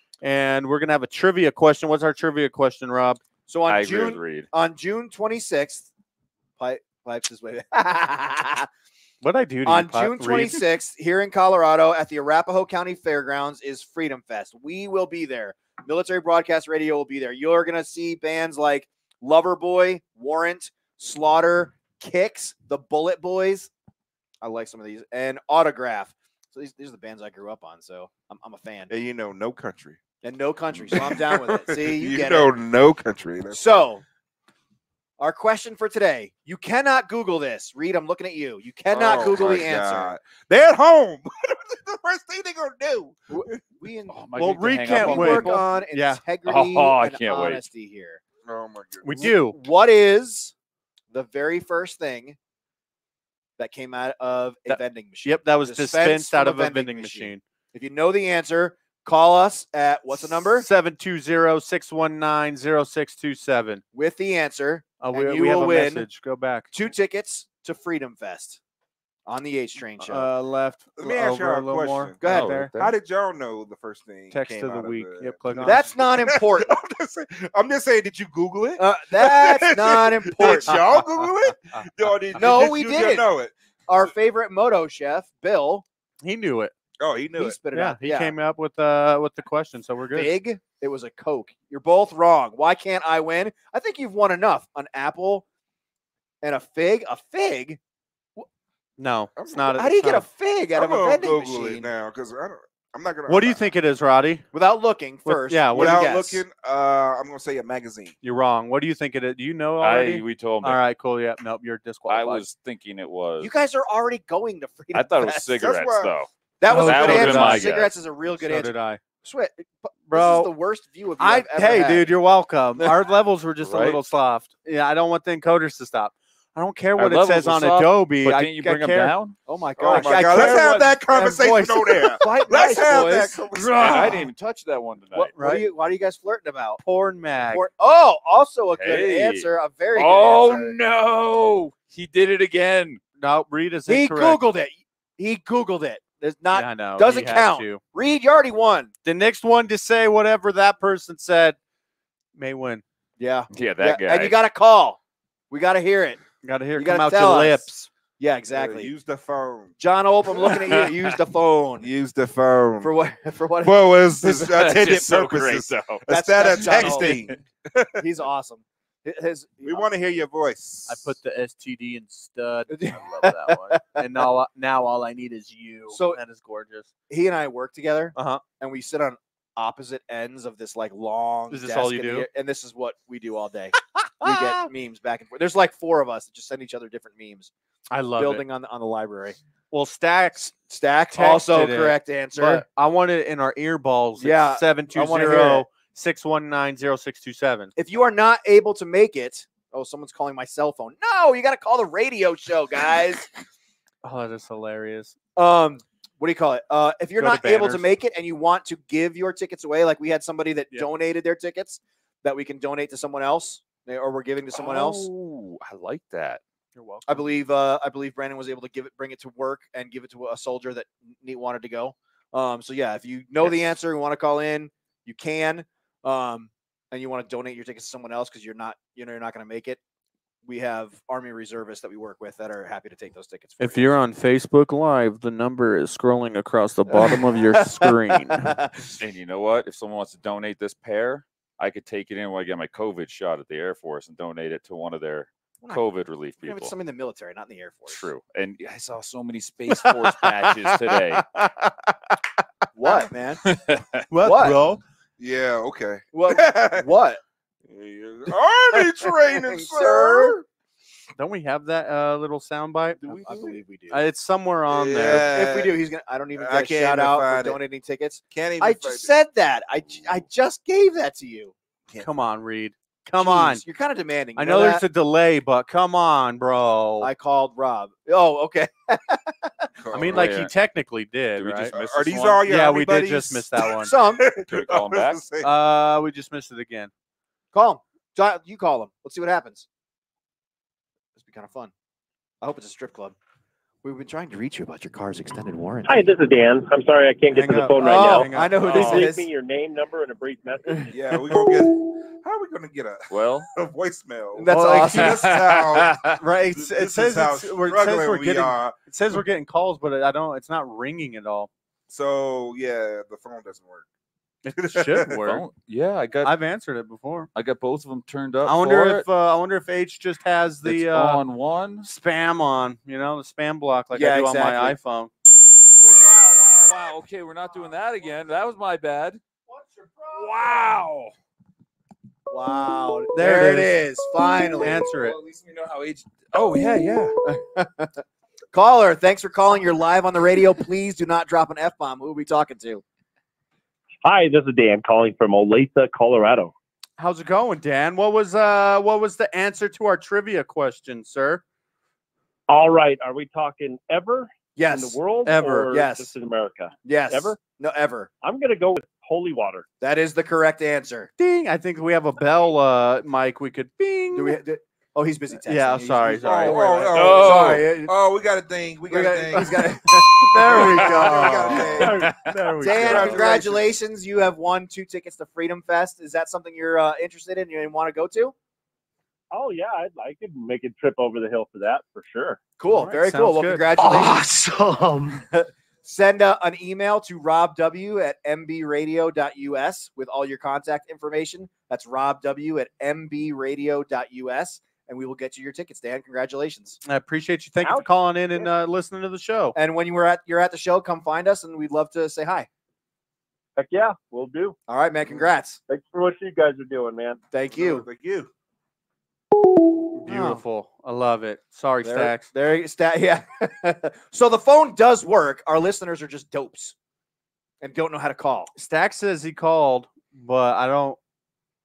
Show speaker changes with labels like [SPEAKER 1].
[SPEAKER 1] and we're gonna have a trivia question. What's our trivia question, Rob?
[SPEAKER 2] So on
[SPEAKER 3] I agree with
[SPEAKER 2] June
[SPEAKER 3] Reed.
[SPEAKER 2] on June 26th, Pipe, Pipes is waiting.
[SPEAKER 1] What I do to
[SPEAKER 2] on
[SPEAKER 1] you,
[SPEAKER 2] June 26th here in Colorado at the Arapahoe County Fairgrounds is Freedom Fest. We will be there. Military Broadcast Radio will be there. You're going to see bands like Loverboy, Warrant, Slaughter, Kix, the Bullet Boys. I like some of these and Autograph. So these, these are the bands I grew up on, so I'm, I'm a fan.
[SPEAKER 4] And you know, no country.
[SPEAKER 2] And no country, so I'm down with it. See, you,
[SPEAKER 4] you
[SPEAKER 2] get
[SPEAKER 4] know,
[SPEAKER 2] it.
[SPEAKER 4] no country. That's-
[SPEAKER 2] So, our question for today: You cannot Google this. Reed, I'm looking at you. You cannot
[SPEAKER 4] Oh
[SPEAKER 2] Google
[SPEAKER 4] my
[SPEAKER 2] the answer.
[SPEAKER 4] They're at home. the first thing they're gonna do.
[SPEAKER 2] We in,
[SPEAKER 3] Am I
[SPEAKER 1] Well, Reed can't
[SPEAKER 3] up
[SPEAKER 2] we
[SPEAKER 3] on
[SPEAKER 2] work
[SPEAKER 3] people?
[SPEAKER 2] on
[SPEAKER 1] Yeah.
[SPEAKER 2] integrity
[SPEAKER 3] Oh, I
[SPEAKER 2] and
[SPEAKER 3] can't wait.
[SPEAKER 2] honesty here.
[SPEAKER 4] Oh my goodness.
[SPEAKER 1] We do.
[SPEAKER 2] What is the very first thing that came out of a
[SPEAKER 1] That-
[SPEAKER 2] vending machine?
[SPEAKER 1] Yep, that was
[SPEAKER 2] Dispensed
[SPEAKER 1] dispensed out of a vending machine.
[SPEAKER 2] If you know the answer, call us at what's the number
[SPEAKER 1] 720-619-0627.
[SPEAKER 2] with the answer.
[SPEAKER 1] Uh,
[SPEAKER 2] and
[SPEAKER 1] we,
[SPEAKER 2] you
[SPEAKER 1] we have
[SPEAKER 2] will
[SPEAKER 1] a
[SPEAKER 2] win
[SPEAKER 1] message. Go back.
[SPEAKER 2] two tickets to Freedom Fest on the H Train show.
[SPEAKER 1] Uh, left.
[SPEAKER 4] Let me ask y'all a
[SPEAKER 1] little
[SPEAKER 4] question.
[SPEAKER 1] more.
[SPEAKER 2] Go ahead.
[SPEAKER 3] Oh,
[SPEAKER 1] there.
[SPEAKER 4] How did y'all know the first thing?
[SPEAKER 1] Text
[SPEAKER 4] came
[SPEAKER 1] of the
[SPEAKER 4] out
[SPEAKER 1] week.
[SPEAKER 4] the-
[SPEAKER 1] Yep, click.
[SPEAKER 2] That's not important.
[SPEAKER 4] I'm just, saying, I'm just saying. Did you Google it?
[SPEAKER 2] Uh, that's not important.
[SPEAKER 4] Did y'all Google it? Or did,
[SPEAKER 2] No,
[SPEAKER 4] did
[SPEAKER 2] we
[SPEAKER 4] you just
[SPEAKER 2] didn't.
[SPEAKER 4] know it.
[SPEAKER 2] Our favorite moto chef, Bill,
[SPEAKER 1] He knew it.
[SPEAKER 4] Oh, he knew
[SPEAKER 2] he
[SPEAKER 4] it.
[SPEAKER 2] spit it
[SPEAKER 1] Yeah,
[SPEAKER 2] out.
[SPEAKER 1] he came up with uh with the question, so we're good.
[SPEAKER 2] Fig. It was a Coke. You're both wrong. Why can't I win? I think you've won enough. An apple and a fig. A fig.
[SPEAKER 1] No, it's not.
[SPEAKER 2] How do you get a fig out
[SPEAKER 4] I'm
[SPEAKER 2] of a vending
[SPEAKER 4] Google
[SPEAKER 2] machine
[SPEAKER 4] it now because I don't. I'm not gonna.
[SPEAKER 1] What do you think it is, Roddy?
[SPEAKER 2] without looking
[SPEAKER 1] What-
[SPEAKER 2] first?
[SPEAKER 1] yeah,
[SPEAKER 2] what do you
[SPEAKER 4] Without
[SPEAKER 2] guess?
[SPEAKER 4] looking, uh, I'm gonna say a magazine.
[SPEAKER 1] You're wrong. What do you think it is? Do you know already?
[SPEAKER 3] I, we told him.
[SPEAKER 1] All right, cool. Yeah, nope, you're disqualified.
[SPEAKER 3] I was thinking it was.
[SPEAKER 2] You guys are already going to freedom.
[SPEAKER 3] I thought it was
[SPEAKER 2] Fest.
[SPEAKER 3] cigarettes,
[SPEAKER 4] where-
[SPEAKER 3] though.
[SPEAKER 2] That was
[SPEAKER 1] Oh,
[SPEAKER 2] a good answer. Cigarettes
[SPEAKER 3] guess.
[SPEAKER 2] is a real good
[SPEAKER 1] so
[SPEAKER 2] answer.
[SPEAKER 1] did I.
[SPEAKER 2] Sweat, bro.
[SPEAKER 1] Bro,
[SPEAKER 2] this is the worst view of you
[SPEAKER 1] I
[SPEAKER 2] I've ever
[SPEAKER 1] hey,
[SPEAKER 2] had.
[SPEAKER 1] dude, you're welcome. Our levels were just a little soft. Yeah, I don't want the encoders to stop. I don't care
[SPEAKER 3] Our
[SPEAKER 1] what it says on
[SPEAKER 3] soft,
[SPEAKER 1] Adobe.
[SPEAKER 3] But
[SPEAKER 1] I,
[SPEAKER 3] didn't you
[SPEAKER 1] I
[SPEAKER 3] bring them
[SPEAKER 1] care-
[SPEAKER 3] down?
[SPEAKER 2] Oh my
[SPEAKER 4] Oh my God! Let's have
[SPEAKER 2] what-
[SPEAKER 4] that conversation
[SPEAKER 2] voice-
[SPEAKER 4] over there. Let's have
[SPEAKER 2] boys.
[SPEAKER 4] that conversation.
[SPEAKER 3] I didn't even touch that one tonight.
[SPEAKER 2] What, what are you? What are you guys flirting about?
[SPEAKER 1] Porn mag.
[SPEAKER 2] Or- oh, also a good
[SPEAKER 3] Hey.
[SPEAKER 2] answer. A very good
[SPEAKER 3] oh
[SPEAKER 2] answer.
[SPEAKER 3] no! He did it again.
[SPEAKER 1] No, Reed is
[SPEAKER 2] He
[SPEAKER 1] incorrect.
[SPEAKER 2] googled it. He googled it. It's not.
[SPEAKER 1] Yeah, I know.
[SPEAKER 2] doesn't count.
[SPEAKER 1] to.
[SPEAKER 2] Reed, you already won.
[SPEAKER 1] The next one to say whatever that person said may win.
[SPEAKER 2] Yeah.
[SPEAKER 3] Yeah, that
[SPEAKER 2] yeah,
[SPEAKER 3] guy.
[SPEAKER 2] And you got to call. We got to hear it.
[SPEAKER 1] Got to hear
[SPEAKER 2] You
[SPEAKER 1] it come out your
[SPEAKER 2] us.
[SPEAKER 1] lips.
[SPEAKER 2] Yeah, exactly.
[SPEAKER 4] use the phone.
[SPEAKER 2] John Ope, I'm looking at you. Use the phone
[SPEAKER 4] Use the phone.
[SPEAKER 2] for what? For what?
[SPEAKER 4] Well, it's it's
[SPEAKER 3] That's
[SPEAKER 4] intended
[SPEAKER 3] just so great,
[SPEAKER 4] purposes.
[SPEAKER 3] though.
[SPEAKER 2] That's-
[SPEAKER 4] Instead
[SPEAKER 2] that's
[SPEAKER 4] of
[SPEAKER 2] John Ope.
[SPEAKER 4] texting,
[SPEAKER 2] He's awesome. His,
[SPEAKER 4] we want to hear your voice.
[SPEAKER 1] I put the STD in stud. I love that one. And now, now all I need is you.
[SPEAKER 2] So-
[SPEAKER 1] that is gorgeous.
[SPEAKER 2] he and I work together,
[SPEAKER 1] Uh huh.
[SPEAKER 2] and we sit on opposite ends of this like long.
[SPEAKER 1] Is this all you
[SPEAKER 2] in the
[SPEAKER 1] do?
[SPEAKER 2] air- And this is what we do all day. we get memes back and forth. There's like four of us that just send each other different memes.
[SPEAKER 1] I love
[SPEAKER 2] building
[SPEAKER 1] it.
[SPEAKER 2] on the on the library.
[SPEAKER 1] Well, Stacks
[SPEAKER 2] Stacked,
[SPEAKER 1] texted
[SPEAKER 2] also
[SPEAKER 1] it,
[SPEAKER 2] correct answer.
[SPEAKER 1] but I want it in our earballs.
[SPEAKER 2] Yeah,
[SPEAKER 1] seven two
[SPEAKER 2] I wanna hear
[SPEAKER 1] zero
[SPEAKER 2] it.
[SPEAKER 1] Six one nine zero six two seven.
[SPEAKER 2] if you are not able to make it, oh, someone's calling my cell phone. No, you got to call the radio show, guys.
[SPEAKER 1] Oh, that is hilarious.
[SPEAKER 2] um, what do you call it? Uh, if you're
[SPEAKER 1] Go to
[SPEAKER 2] not able to make it and you want to give your tickets away, like we had somebody that
[SPEAKER 1] Yeah.
[SPEAKER 2] donated their tickets that we can donate to someone else, eh, or we're giving to someone else.
[SPEAKER 3] Oh, I like that.
[SPEAKER 1] You're welcome.
[SPEAKER 2] I believe uh, I believe Brandon was able to give it, bring it to work, and give it to a soldier that ne- wanted to go. Um, so yeah, if you know the answer and want to call in, you can. Um, and you want to donate your tickets to someone else because you're not, you know, you're not going to make it, we have Army reservists that we work with that are happy to take those tickets. For
[SPEAKER 1] If you're on Facebook Live, the number is scrolling across the bottom of your screen.
[SPEAKER 3] And you know what? If someone wants to donate this pair, I could take it in when I get my COVID shot at the Air Force and donate it to one of their
[SPEAKER 2] not-
[SPEAKER 3] COVID relief
[SPEAKER 2] Yeah, but
[SPEAKER 3] people.
[SPEAKER 2] some in the military, not in the Air Force.
[SPEAKER 3] True. And I saw so many Space Force patches today.
[SPEAKER 2] What, man?
[SPEAKER 1] What,
[SPEAKER 2] What?
[SPEAKER 1] bro?
[SPEAKER 4] Yeah, okay.
[SPEAKER 2] What? what?
[SPEAKER 4] Army training, sir.
[SPEAKER 1] Don't we have that uh, little soundbite?
[SPEAKER 2] I believe we do.
[SPEAKER 1] Uh, it's somewhere on there.
[SPEAKER 2] If we do, he's gonna. I don't even
[SPEAKER 4] I
[SPEAKER 2] get a
[SPEAKER 4] can't
[SPEAKER 2] shout
[SPEAKER 4] even
[SPEAKER 2] out for
[SPEAKER 4] find it.
[SPEAKER 2] donating tickets.
[SPEAKER 4] Can't even
[SPEAKER 2] I
[SPEAKER 4] find
[SPEAKER 2] just
[SPEAKER 4] it.
[SPEAKER 2] said that. I j- I just gave that to you.
[SPEAKER 1] Come on, Reed. Come on.
[SPEAKER 2] You're kind of demanding.
[SPEAKER 1] I
[SPEAKER 2] you
[SPEAKER 1] know there's a delay, but come on, bro.
[SPEAKER 2] I called Rob. Oh, okay.
[SPEAKER 1] I mean, like he
[SPEAKER 3] Yeah.
[SPEAKER 1] technically did,
[SPEAKER 3] Did we
[SPEAKER 1] right?
[SPEAKER 3] just miss
[SPEAKER 4] Are these
[SPEAKER 3] one?
[SPEAKER 4] all your
[SPEAKER 1] yeah,
[SPEAKER 4] Army
[SPEAKER 1] we did just miss that one.
[SPEAKER 2] Some.
[SPEAKER 3] Can we call him back?
[SPEAKER 1] uh, we just missed it again.
[SPEAKER 2] Call him. John, You call him. Let's see what happens. This be kind of fun. I hope it's a strip club. We've been trying to reach you about your car's extended warranty.
[SPEAKER 5] Hi, this is Dan. I'm sorry I can't get
[SPEAKER 1] Hang
[SPEAKER 5] to the
[SPEAKER 1] up.
[SPEAKER 5] phone right
[SPEAKER 2] Oh,
[SPEAKER 5] now.
[SPEAKER 2] I know who
[SPEAKER 5] Please
[SPEAKER 2] this
[SPEAKER 5] leave
[SPEAKER 2] is.
[SPEAKER 5] me your name, number, and a brief message.
[SPEAKER 4] Yeah, we're gonna get. How are we gonna get a,
[SPEAKER 3] Well,
[SPEAKER 4] a voicemail?
[SPEAKER 2] That's
[SPEAKER 1] Well,
[SPEAKER 2] awesome.
[SPEAKER 4] This how.
[SPEAKER 1] right.
[SPEAKER 4] this
[SPEAKER 1] It's, it
[SPEAKER 4] is
[SPEAKER 1] says
[SPEAKER 4] how
[SPEAKER 1] it's, we're, it says we're
[SPEAKER 4] we
[SPEAKER 1] getting
[SPEAKER 4] are.
[SPEAKER 1] it says we're getting calls, but I don't. It's not ringing at all.
[SPEAKER 4] So yeah, the phone doesn't work.
[SPEAKER 1] It should work.
[SPEAKER 3] phone- yeah, I got
[SPEAKER 1] I've answered it before.
[SPEAKER 3] I got both of them turned up.
[SPEAKER 1] I wonder if uh, I wonder if H just has the
[SPEAKER 3] It's
[SPEAKER 1] uh,
[SPEAKER 3] on one.
[SPEAKER 1] spam on. You know, the spam block like
[SPEAKER 2] Yeah,
[SPEAKER 1] I do on my iPhone.
[SPEAKER 3] Wow, wow, wow. Okay, we're not doing that again. That was my bad. Wow.
[SPEAKER 2] Wow.
[SPEAKER 1] There
[SPEAKER 2] There,
[SPEAKER 1] it
[SPEAKER 2] it is. Finally.
[SPEAKER 1] Answer it.
[SPEAKER 3] Well, at least we know how age. Oh yeah, yeah.
[SPEAKER 2] Caller, thanks for calling. You're live on the radio. Please do not drop an F bomb. Who are we talking to?
[SPEAKER 5] Hi, this is Dan calling from Olathe, Colorado.
[SPEAKER 1] How's it going, Dan? What was uh what was the answer to our trivia question, sir?
[SPEAKER 5] All right, are we talking ever
[SPEAKER 2] Yes.
[SPEAKER 5] in the world?
[SPEAKER 1] Ever,
[SPEAKER 5] or
[SPEAKER 2] yes.
[SPEAKER 5] Just in America?
[SPEAKER 2] Yes.
[SPEAKER 5] Ever?
[SPEAKER 2] No, ever.
[SPEAKER 5] I'm going to go with holy water.
[SPEAKER 2] That is the correct answer.
[SPEAKER 1] Ding! I think we have a bell, uh, Mike. We could bing.
[SPEAKER 2] Do we? Do, oh, he's busy texting.
[SPEAKER 1] Yeah,
[SPEAKER 2] He's-
[SPEAKER 1] sorry,
[SPEAKER 2] he's-
[SPEAKER 1] sorry.
[SPEAKER 2] don't
[SPEAKER 4] Oh,
[SPEAKER 2] it.
[SPEAKER 4] oh,
[SPEAKER 2] sorry.
[SPEAKER 4] Oh, we got a thing. We
[SPEAKER 2] We
[SPEAKER 4] got,
[SPEAKER 2] got-
[SPEAKER 4] a thing.
[SPEAKER 2] he's got a-
[SPEAKER 1] there we
[SPEAKER 4] We a
[SPEAKER 1] go.
[SPEAKER 4] thing.
[SPEAKER 1] there we
[SPEAKER 2] Dan,
[SPEAKER 1] go.
[SPEAKER 2] congratulations. You have won two tickets to Freedom Fest. Is that something you're uh, interested in? You want to go to?
[SPEAKER 5] Oh, yeah, I'd, like to make a trip over the hill for that for sure.
[SPEAKER 2] Cool.
[SPEAKER 1] All right,
[SPEAKER 2] Very
[SPEAKER 1] sounds
[SPEAKER 2] cool. Well,
[SPEAKER 1] good.
[SPEAKER 2] congratulations.
[SPEAKER 5] Awesome.
[SPEAKER 2] Send uh, an email to robw at mbradio.us with all your contact information. That's robw at mbradio.us, and we will get you your tickets, Dan. Congratulations.
[SPEAKER 1] I appreciate you. Thank you for calling in and uh, listening to the show.
[SPEAKER 2] And when you were at you're at the show, come find us, and we'd love to say hi.
[SPEAKER 5] Heck yeah, we'll do.
[SPEAKER 2] All right, man. Congrats.
[SPEAKER 5] Thanks for what you guys are doing, man.
[SPEAKER 2] Thank you.
[SPEAKER 4] Thank you.
[SPEAKER 1] Beautiful. I love it. Sorry,
[SPEAKER 2] There,
[SPEAKER 1] Stacks.
[SPEAKER 2] there, stat, yeah. so the phone does work. Our listeners are just dopes and don't know how to call.
[SPEAKER 1] Stacks says he called, but I don't.